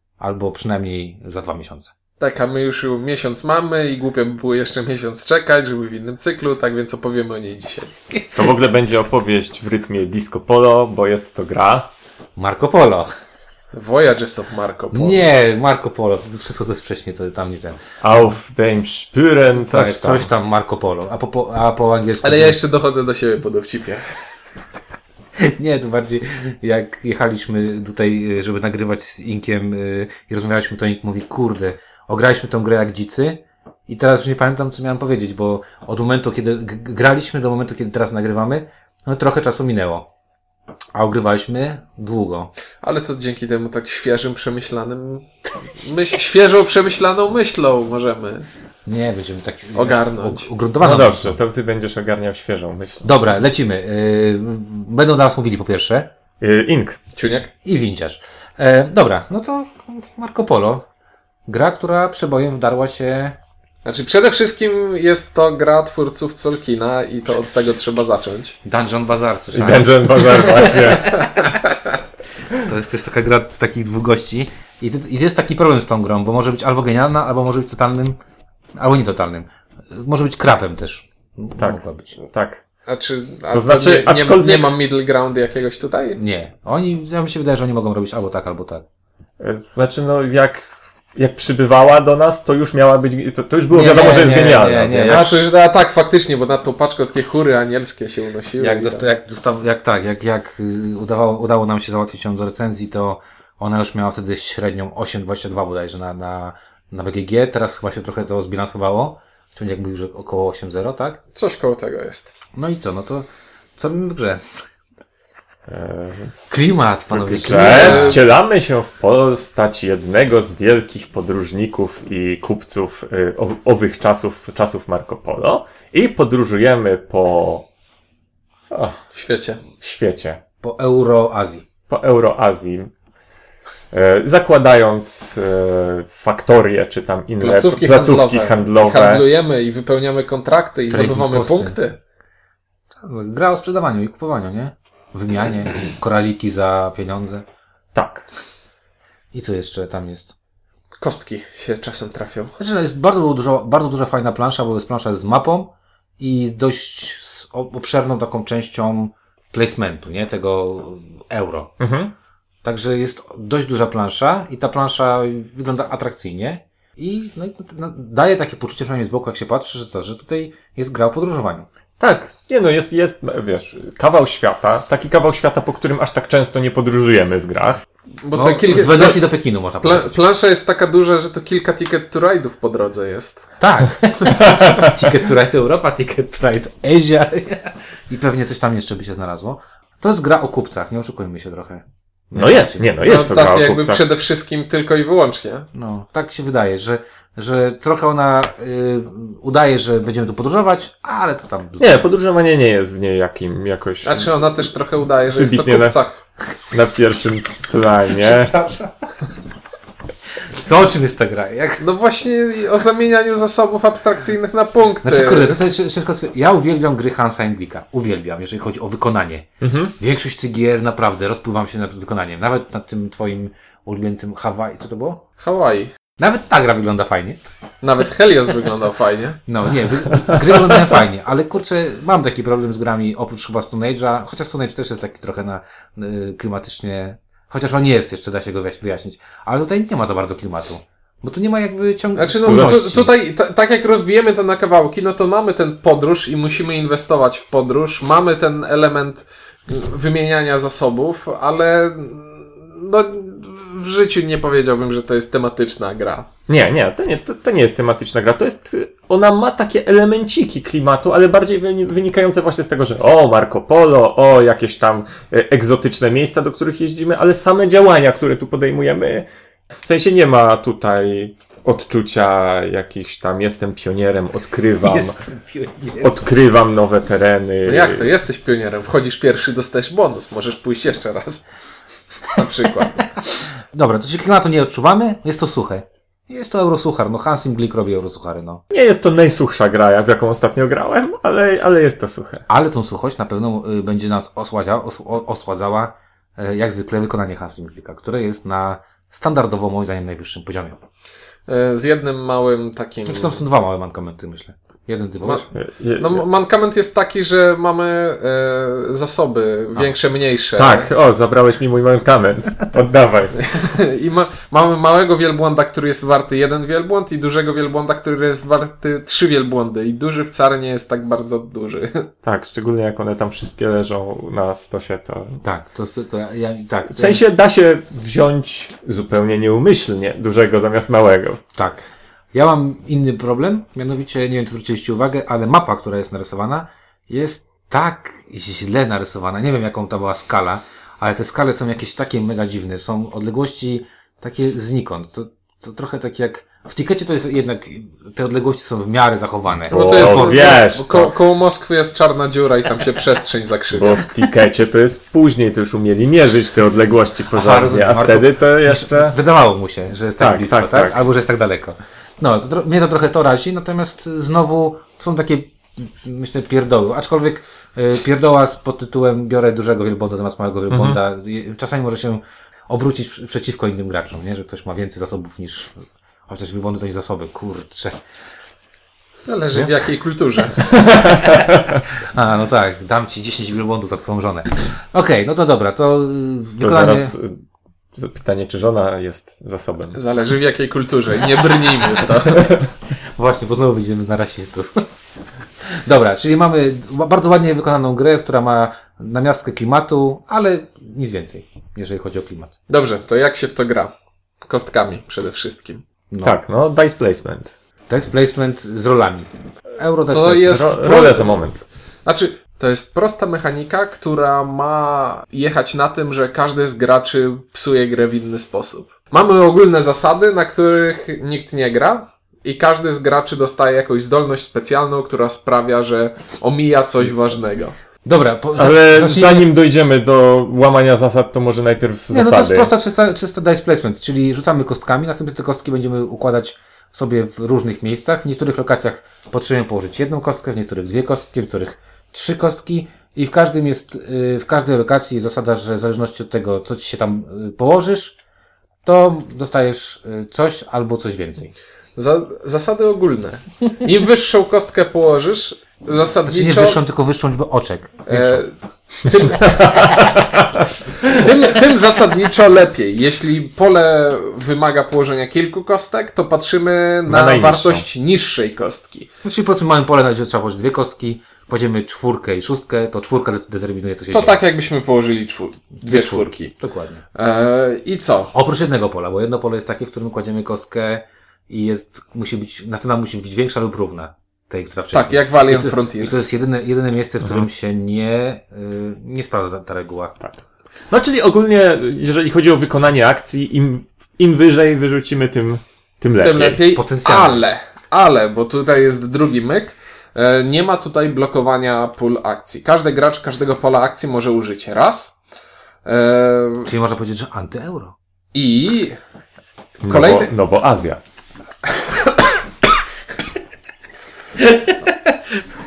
Albo przynajmniej za dwa miesiące. Tak, a my już ją miesiąc mamy i głupio by było jeszcze miesiąc czekać, żeby w innym cyklu, tak więc opowiemy o niej dzisiaj. To w ogóle będzie opowieść w rytmie disco polo, bo jest to gra. Marco Polo. Voyages of Marco Polo. Nie, Marco Polo. Wszystko to jest wcześniej, to tam nie ten. Auf dem Spüren, coś Tak, tam. coś tam Marco Polo. A po, po, a po angielsku... Ale ja jeszcze dochodzę do siebie po dowcipie. Nie, to bardziej jak jechaliśmy tutaj, żeby nagrywać z Inkiem y, i rozmawialiśmy, to Ink mówi, kurde, ograliśmy tą grę jak dzicy i teraz już nie pamiętam, co miałem powiedzieć, bo od momentu, kiedy graliśmy do momentu, kiedy teraz nagrywamy, no trochę czasu minęło. A ogrywaliśmy długo. Ale to dzięki temu tak świeżym, przemyślanym, myśl, świeżą, przemyślaną myślą możemy. Nie, będziemy tak Ogarnąć. ugruntowaną. No dobrze, to ty będziesz ogarniał świeżą myśl. Dobra, lecimy. Y, Będą nas mówili po pierwsze Y, Ink. Ciuniek? i winciarz. E, dobra, no to Marco Polo. Gra, która przebojem wdarła się Znaczy, przede wszystkim jest to gra twórców Colkina i to od tego trzeba zacząć. Dungeon Bazaar, I słyszałem. Dungeon Bazaar właśnie. To jest też taka gra z takich dwóch gości. I to, I to jest taki problem z tą grą, bo może być albo genialna, albo może być totalnym, albo nietotalnym. Może być krapem też. Tak. Mogła być. Tak. A czy, a To znaczy, nie, nie, aczkolwiek- ma, nie ma middle ground jakiegoś tutaj? Nie. Oni, ja mi się wydaje, że oni mogą robić albo tak, albo tak. Znaczy, no jak, jak przybywała do nas, to już miała być, to, to już było Nie, wiadomo, nie, że jest nie, genialna. nie, nie. A, to, już- a tak, faktycznie, bo na tą paczkę takie chóry anielskie się unosiły. Jak, dosta, tak. jak, dosta, jak tak, jak, jak y, udawało, udało nam się załatwić ją do recenzji, to ona już miała wtedy średnią 8,22 bodajże na, na, na BGG. Teraz chyba się trochę to zbilansowało. Czyli jak mówił, że około 8,0, tak? Coś koło tego jest. No i co? No to co robimy w grze? E, Klimat, panowie. że wcielamy się w postać jednego z wielkich podróżników i kupców o- owych czasów, czasów Marco Polo i podróżujemy po o, świecie. świecie, Po Euroazji. po Euroazji, e, zakładając e, faktorie czy tam inne Placówki, placówki handlowe. handlowe. Handlujemy i wypełniamy kontrakty i zdobywamy posty. punkty. Gra o sprzedawaniu i kupowaniu, nie? Wymianie, koraliki za pieniądze. Tak. I co jeszcze tam jest? Kostki się czasem trafią. Znaczy, no jest bardzo dużo, bardzo duża fajna plansza, bo jest plansza z mapą i z dość obszerną taką częścią placementu, nie? Tego euro. Mhm. Także jest dość duża plansza i ta plansza wygląda atrakcyjnie i no, no, daje takie poczucie, przynajmniej z boku, jak się patrzy, że co, że tutaj jest gra o podróżowaniu. Tak, nie no, jest, jest, wiesz, kawał świata, taki kawał świata, po którym aż tak często nie podróżujemy w grach. Bo No, to kilka, z Wenecji do Pekinu można pla, powiedzieć. plansza jest taka duża, że to kilka ticket to ride'ów po drodze jest. Tak. Ticket to Ride Europa, Ticket to Ride Asia i pewnie coś tam jeszcze by się znalazło. To jest gra o kupcach, nie oszukujmy się trochę. No jest, nie no, jest no, to tak gra o jakby kupcach. przede wszystkim tylko i wyłącznie. No, tak się wydaje, że, że trochę ona y, udaje, że będziemy tu podróżować, ale to tam... Nie, podróżowanie nie jest w niej jakim, jakoś Znaczy ona też trochę udaje, że jest to Wybitnie na- kupcach. na pierwszym planie. To o czym jest ta gra? Jak... No właśnie o zamienianiu zasobów abstrakcyjnych na punkty. Znaczy, kurde, tutaj ciężko... Ja uwielbiam gry Hansa Englika. Uwielbiam, jeżeli chodzi o wykonanie. Większość tych gier naprawdę rozpływam się nad wykonaniem. Nawet nad tym twoim ulubieńcym Hawaii. Co to było? Hawaii. Nawet ta gra wygląda fajnie. Nawet Helios wyglądał fajnie. No nie, wy, gry wyglądają fajnie, ale kurczę, mam taki problem z grami, oprócz chyba Stone Age'a, chociaż Stone Age też jest taki trochę na y, klimatycznie, chociaż on nie jest jeszcze, da się go wyjaś- wyjaśnić, ale tutaj nie ma za bardzo klimatu, bo tu nie ma jakby ciągu Znaczy, no, tu, tutaj, t- tak jak rozbijemy to na kawałki, no to mamy ten podróż i musimy inwestować w podróż, mamy ten element wymieniania zasobów, ale no, w życiu nie powiedziałbym, że to jest tematyczna gra. Nie, nie, to nie, to, to nie jest tematyczna gra. To jest, ona ma takie elemenciki klimatu, ale bardziej wyni- wynikające właśnie z tego, że o, Marco Polo, o, jakieś tam e, egzotyczne miejsca, do których jeździmy, ale same działania, które tu podejmujemy, w sensie nie ma tutaj odczucia jakichś tam, jestem pionierem, odkrywam, Jestem pionierem. odkrywam nowe tereny. No jak to? Jesteś pionierem, wchodzisz pierwszy, dostajesz bonus, możesz pójść jeszcze raz. Na przykład. Dobra, to się klimatu nie odczuwamy, jest to suche. Jest to eurosuchar, no Hans Im Glick robi eurosuchary, no. Nie jest to najsuchsza gra, w jaką ostatnio grałem, ale, ale jest to suche. Ale tą suchość na pewno y, będzie nas osładzia, os, o- osładzała y, jak zwykle wykonanie Hans Im Glicka, które jest na standardowo moim zdaniem najwyższym poziomie. E, Z jednym małym takim... Znaczy tam są dwa małe mankamenty, myślę. Jeden ty No, mankament jest taki, że mamy e, zasoby większe, mniejsze. Tak, o, zabrałeś mi mój mankament. Oddawaj. I ma, mamy małego wielbłąda, który jest warty jeden wielbłąd i dużego wielbłąda, który jest warty trzy wielbłądy. I duży wcale nie jest tak bardzo duży. Tak, szczególnie jak one tam wszystkie leżą na stosie, to... Tak, to, to, to ja, tak. W sensie da się wziąć zupełnie nieumyślnie dużego zamiast małego. Tak. Ja mam inny problem, mianowicie, nie wiem, czy zwróciliście uwagę, ale mapa, która jest narysowana, jest tak źle narysowana. Nie wiem, jaką to była skala, ale te skale są jakieś takie mega dziwne. Są odległości takie znikąd. To, to trochę tak jak... W tikecie to jest jednak, te odległości są w miarę zachowane. No to jest, O, wiesz, bo ko, to- koło Moskwy jest czarna dziura i tam się przestrzeń zakrzywia. Bo w tikecie to jest później, to już umieli mierzyć te odległości porządnie, a wtedy to jeszcze... Wydawało mu się, że jest tak, Tak, blisko, tak, tak, tak. Albo że jest tak daleko. No, to, mnie to trochę to razi, natomiast znowu są takie, myślę, pierdoły. Aczkolwiek y, pierdoła z pod tytułem biorę dużego wielbłąda zamiast małego wielbłąda, Mhm. y, czasami może się obrócić przeciwko innym graczom, nie? Że ktoś ma więcej zasobów niż, chociaż wielbłądy to nie zasoby, kurczę. Zależy w jakiej kulturze. A, no tak, dam ci 10 wielbłądów za twoją żonę. Okej, no to dobra, to y, To wykonanie... zaraz y, pytanie, czy żona jest zasobem. Zależy w jakiej kulturze. Nie brnijmy w to. Właśnie, bo znowu wyjdziemy na rasistów. Dobra, czyli mamy bardzo ładnie wykonaną grę, która ma namiastkę klimatu, ale nic więcej, jeżeli chodzi o klimat. Dobrze, to jak się w to gra? Kostkami przede wszystkim. No. Tak, no, dice placement. Jest placement z rolami. Euro to jest To placement. jest- Ro, rolę za moment. Znaczy, to jest prosta mechanika, która ma jechać na tym, że każdy z graczy psuje grę w inny sposób. Mamy ogólne zasady, na których nikt nie gra. I każdy z graczy dostaje jakąś zdolność specjalną, która sprawia, że omija coś ważnego. Dobra, po, Ale zacznijmy- zanim dojdziemy do łamania zasad, to może najpierw Nie, no zasady. to jest prosta, czysta, czysta dice placement, czyli rzucamy kostkami, następnie te kostki będziemy układać sobie w różnych miejscach. W niektórych lokacjach potrzebujemy położyć jedną kostkę, w niektórych dwie kostki, w niektórych trzy kostki i w każdym jest, y, w każdej lokacji jest zasada, że w zależności od tego, co ci się tam y, położysz, to dostajesz y, coś albo coś więcej. Za, zasady ogólne. Im wyższą kostkę położysz, Znaczy nie zasadniczo... wyższą, tylko wyższą liczbę oczek. E, tym, tym, tym zasadniczo lepiej. Jeśli pole wymaga położenia kilku kostek, to patrzymy na, najniższą. wartość niższej kostki. Czyli powiedzmy mamy pole, na gdzie trzeba położyć dwie kostki, kładziemy czwórkę i szóstkę, to czwórka de- determinuje, co się To dzieje. tak jakbyśmy położyli czwór, dwie czwórki. Dokładnie. E, I co? Oprócz jednego pola, bo jedno pole jest takie, w którym kładziemy kostkę i jest, musi być, następna musi być większa lub równa tej, która wcześniej. Tak, jak Valiant I to, Frontiers. I to jest jedyne, jedyne miejsce, w którym się nie, y, nie sprawdza ta, ta reguła. Tak. No, czyli ogólnie, jeżeli chodzi o wykonanie akcji, im, im wyżej wyrzucimy, tym, tym lepiej. Tym lepiej, Potencjalnie. ale, ale, bo tutaj jest drugi myk, nie ma tutaj blokowania pól akcji. Każdy gracz każdego pola akcji może użyć raz. E, Czyli można powiedzieć, że anty-euro. I No, kolejny, bo, no bo Azja.